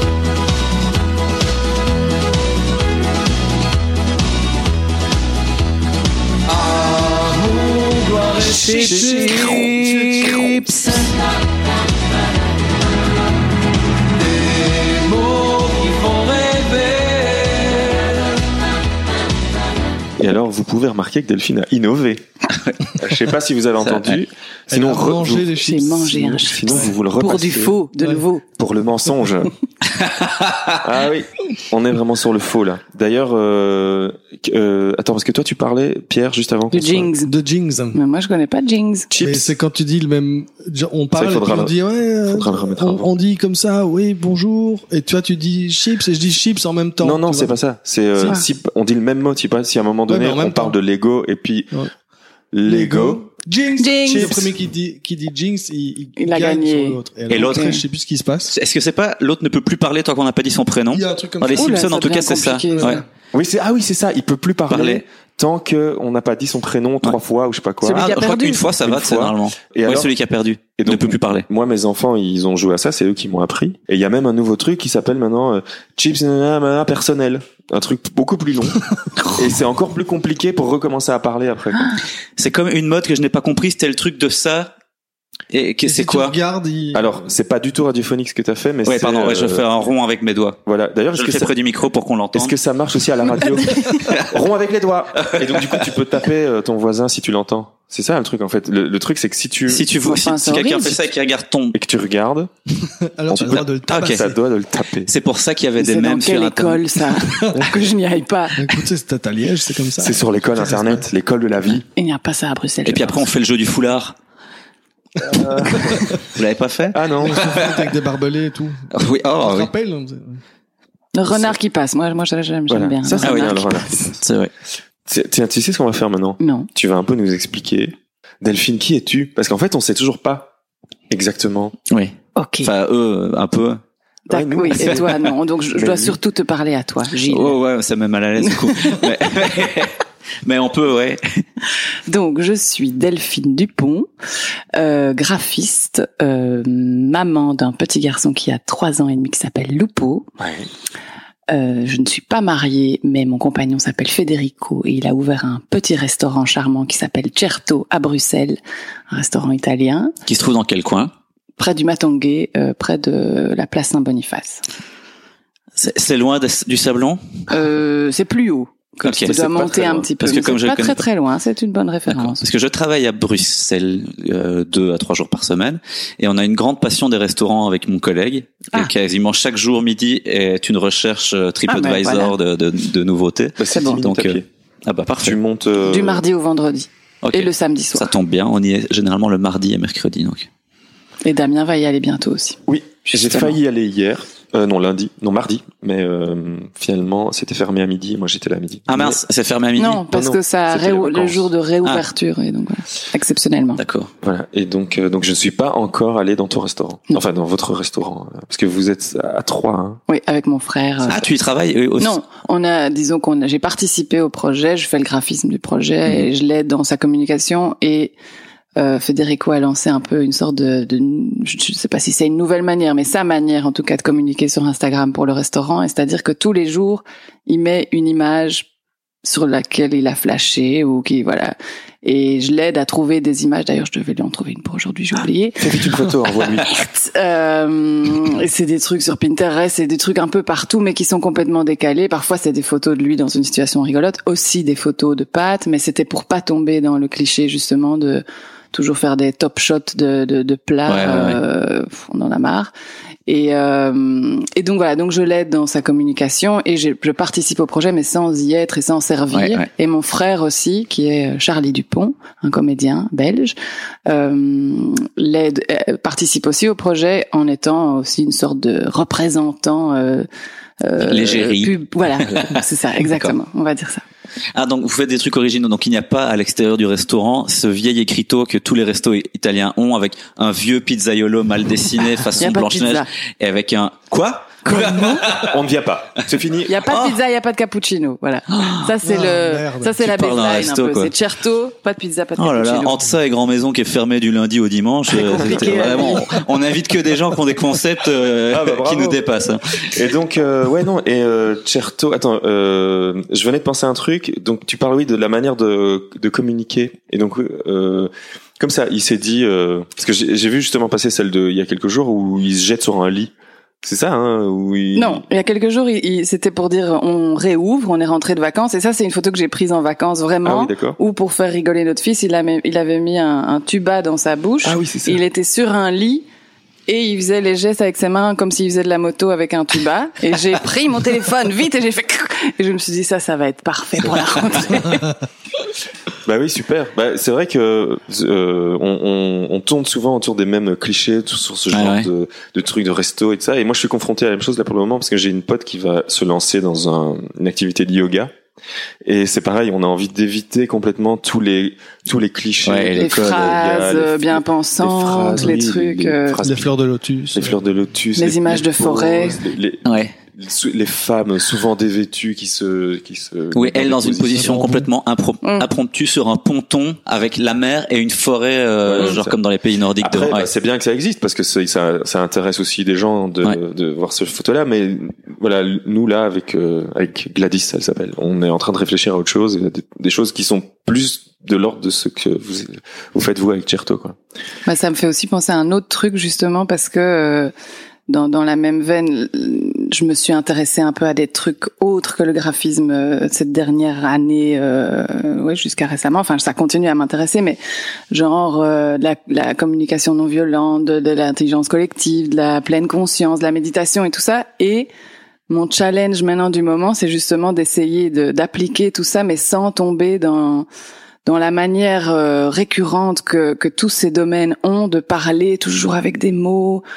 Et alors, vous pouvez remarquer que Delphine a innové. Je sais pas si vous avez entendu. Sinon, Sinon, re- manger vous- les J'ai chips. mangé un chips. sinon vous vous le Pour repassez du faux, de Ouais. nouveau. pour le mensonge. ah oui, on est vraiment sur le faux là. D'ailleurs, euh, euh, attends, parce que toi tu parlais, Pierre, juste avant. qu'on Du se- Jings. De Jings. Mais moi, je connais pas de Jings. Mais Chips. c'est quand tu dis le même. genre, Ça, On il parle et puis faudra on le- dit ouais. euh, faudra le remettre on, Oh. avant. on dit comme ça, oui, bonjour. Et toi, tu dis chips et je dis chips en même temps. Non, non, tu c'est vois. pas ça. C'est euh, Si. si on dit le même mot, tu sais pas. Si à un moment Ouais, donné mais en même on parle temps. de Lego et puis Ouais. Lego. Jinx. Jinx. Le premier qui dit, qui dit Jinx, il, Il a gagne gagné. sur l'autre. Et l'autre- après, je sais plus ce qui se passe. Est-ce que c'est pas l'autre ne peut plus parler tant qu'on n'a pas dit son prénom Il y a un truc comme Dans les Oula, Simpsons, ça en tout cas, devient c'est ça. compliqué, ça. Ouais. Oui, c'est ah oui, c'est ça. Il peut plus parler, Parler. tant que on n'a pas dit son prénom trois fois ou je sais pas quoi. Celui Ah, qui a je crois perdu. qu'une fois ça Une va, c'est fois. normalement. Et ouais, alors, celui qui a perdu Et donc- ne peut plus parler. moi, mes enfants, ils ont joué à ça. C'est eux qui m'ont appris. Et il y a même un nouveau truc qui s'appelle maintenant euh, chips nanana, nanana, personnel. Un truc beaucoup plus long. et c'est encore plus compliqué pour recommencer à parler après. Ah. quoi. C'est comme une mode que je n'ai pas compris, c'était le truc de ça. Et que Et c'est si tu quoi regardes, il- Alors, c'est pas du tout radiophonique ce que t'as fait, mais Ouais, c'est, pardon, ouais, je euh, fais un rond avec mes doigts. Voilà. D'ailleurs, Je est-ce le que, fais ça, près du micro pour qu'on l'entende. est-ce que ça marche aussi à la radio Rond avec les doigts. Et donc, du coup, tu peux taper euh, ton voisin si tu l'entends. C'est ça le truc en fait. Le, le truc, c'est que si tu Si tu vois, si, Enfin, si c'est quelqu'un horrible. fait ça et qu'il regarde ton, et que tu regardes, alors tu as on le peut- droit de le Ah, ok. tabasser. ça doit de le taper. c'est pour ça qu'il y avait Mais des C'est dans mêmes sur quelle Internet. école, ça Que je n'y aille pas. Écoute, c'est à Liège, c'est comme ça. C'est sur l'école internet, l'école de la vie. Il n'y a pas ça à Bruxelles. Et puis après, on fait le jeu du foulard. Euh. Vous l'avez pas fait Ah non. avec des barbelés et tout. Oui. On Oh, se oui. rappelle on- Le renard qui passe. Moi, moi j'aime j'aime Voilà. bien. Ça, c'est Ah oui, bien, alors le renard. C'est vrai. Tiens, tiens, tu sais ce qu'on va faire maintenant Non. Tu vas un peu nous expliquer. Delphine, qui es-tu Parce qu'en fait, on sait toujours pas exactement. Oui. Ok. Enfin, eux, euh, un peu. Bah Tac, nous. oui, et toi, non. Donc, je, je Mais dois nous. surtout te parler à toi, Gilles. Oh ouais, ça me met mal à l'aise du coup. mais, mais on peut, ouais. Donc, je suis Delphine Dupont, euh, graphiste, euh, maman d'un petit garçon qui a trois ans et demi qui s'appelle Lupo. Euh, je ne suis pas mariée, mais mon compagnon s'appelle Federico et il a ouvert un petit restaurant charmant qui s'appelle Certo à Bruxelles, un restaurant italien, Qui se trouve dans quel coin près du Matangué, euh, près de la place Saint-Boniface. C'est c'est loin de- du sablon Euh, c'est plus haut. que Ok, tu c'est dois pas monter très un loin. petit peu. Parce que mais comme c'est je pas connais très pas- très loin, c'est une bonne D'accord. référence. Parce que je travaille à Bruxelles euh, deux à trois jours par semaine et on a une grande passion des restaurants avec mon collègue. Ah. Et quasiment chaque jour midi est une recherche euh, TripAdvisor Ah, de, de, de nouveautés. Bah, c'est bon. dix minutes Donc, à euh, pied. Ah bah tu parfait. montes. euh, Du mardi au vendredi Ok. et le samedi Ça soir. tombe bien, on y est généralement le mardi et mercredi donc. Et Damien va y aller bientôt aussi. Oui, j'ai Justement. failli y aller hier. Euh, non, lundi. Non, mardi. Mais euh, finalement, c'était fermé à midi. Moi, j'étais là à midi. Ah mince, c'est fermé à midi. Non, parce non, que ça c'était les réou- le vacances. Ah. jour de réouverture et donc voilà, exceptionnellement. D'accord. Mais Voilà. Et donc, euh, donc, je ne suis pas encore allé dans ton restaurant. Non. Enfin, dans votre restaurant. euh, Parce que vous êtes à trois. hein. Oui, avec mon frère. euh, Ah tu y travailles euh, aussi Non, on a, disons qu'on, a- j'ai participé au projet, je fais le graphisme du projet et je l'aide dans sa communication et euh, Federico a lancé un peu une sorte de, de- je je sais pas si c'est une nouvelle manière, mais sa manière en tout cas de communiquer sur Instagram pour le restaurant, et c'est-à-dire que tous les jours, il met une image sur laquelle il a flashé ou qui voilà, et je l'aide à trouver des images. D'ailleurs, je devais lui en trouver une pour aujourd'hui, j'ai oublié. Fais vite une photo, envoie-lui. Euh, et c'est des trucs sur Pinterest, c'est des trucs un peu partout, mais qui sont complètement décalés. Parfois, c'est des photos de lui dans une situation rigolote, aussi des photos de Pat, mais c'était pour pas tomber dans le cliché justement de toujours faire des top shots de, de, de plats. Ouais, ouais, euh, pff, on en a marre. Et, euh, et donc voilà, donc je l'aide dans sa communication et je, je participe au projet, mais sans y être et sans servir. Ouais, ouais. Et mon frère aussi, qui est Charlie Dupont, un comédien belge, euh, l'aide, euh, participe aussi au projet en étant aussi une sorte de représentant. Euh, euh, L'égérie. pub- voilà, c'est ça, exactement. On va dire ça. Ah donc vous faites des trucs originaux donc il n'y a pas à l'extérieur du restaurant ce vieil écriteau que tous les restos i- italiens ont avec un vieux pizzaiolo mal dessiné Il n'y façon a pas de Blanche Neige pizza. et avec un quoi Comment On ne vient pas. C'est fini. Il n'y a pas Ah. de pizza, il n'y a pas de cappuccino. Voilà. Ça, c'est Ah, le, merde. ça, c'est Oh, Tu la parles d'un baseline resto, un peu. quoi. C'est Certo, pas de pizza, pas de Oh là là, cappuccino. entre ça et Grand Maison qui est fermé du lundi au dimanche, euh, compliqué, c'était la vraiment, on on invite que des gens qui ont des concepts euh, Ah bah, bravo. qui nous dépassent. hein. Et donc, euh, ouais, non, et euh, Certo, attends, euh, je venais de penser à un truc. Donc, tu parles, oui, de la manière de, de communiquer. Et donc, euh, comme ça, il s'est dit, euh, parce que j'ai j'ai vu justement passer celle de il y a quelques jours où il se jette sur un lit. C'est ça, hein, où il- Non, il y a quelques jours, il- il- c'était pour dire on réouvre, on est rentré de vacances. Et ça, c'est une photo que j'ai prise en vacances Ah vraiment. oui, d'accord. Ou pour faire rigoler notre fils, il, a mis- il avait mis un, un tuba dans sa bouche. Ah oui, c'est ça. il était sur un lit et il faisait les gestes avec ses mains comme s'il faisait de la moto avec un tuba. Et j'ai pris mon téléphone vite et j'ai fait. Et je me suis dit ça, ça va être parfait pour la rentrée. Bah oui, super. Bah, c'est vrai que euh, on, on, on tourne souvent autour des mêmes clichés tout sur ce genre Ouais, ouais. De, de trucs de resto et de ça. Et moi, je suis confronté à la même chose là pour le moment parce que j'ai une pote qui va se lancer dans un- une activité de yoga. Et c'est pareil, on a envie d'éviter complètement tous les tous les clichés, Ouais, Et Les codes, phrases il y a les- bien pensantes, les phrases, les oui, trucs. les euh, phrases Les fleurs de lotus. Ah, les fleurs de lotus, Les images de poses, forêt. les- les, Ouais. les, les femmes souvent dévêtues qui se qui se Oui, elle dans une positions position avant. complètement impro- Mm. impromptue sur un ponton avec la mer et une forêt, euh, Ouais, c'est genre ça. comme dans les pays nordiques. Après, de... bah, ouais. c'est bien que ça existe parce que c'est- ça, ça intéresse aussi des gens de, Ouais. de voir ce photo-là. Mais voilà, nous là avec euh, avec Gladys, elle s'appelle. On est en train de réfléchir à autre chose, et à des, des choses qui sont plus de l'ordre de ce que vous vous faites vous avec Certo, quoi. Bah, ça me fait aussi penser à un autre truc justement parce que euh, dans, dans la même veine, je me suis intéressée un peu à des trucs autres que le graphisme euh, cette dernière année, euh, ouais jusqu'à récemment. Enfin, ça continue à m'intéresser, mais genre euh, de la, la communication non violente, de, de l'intelligence collective, de la pleine conscience, de la méditation et tout ça. Et mon challenge maintenant du moment, c'est justement d'essayer de- d'appliquer tout ça, mais sans tomber dans dans la manière euh, récurrente que, que tous ces domaines ont de parler toujours avec des mots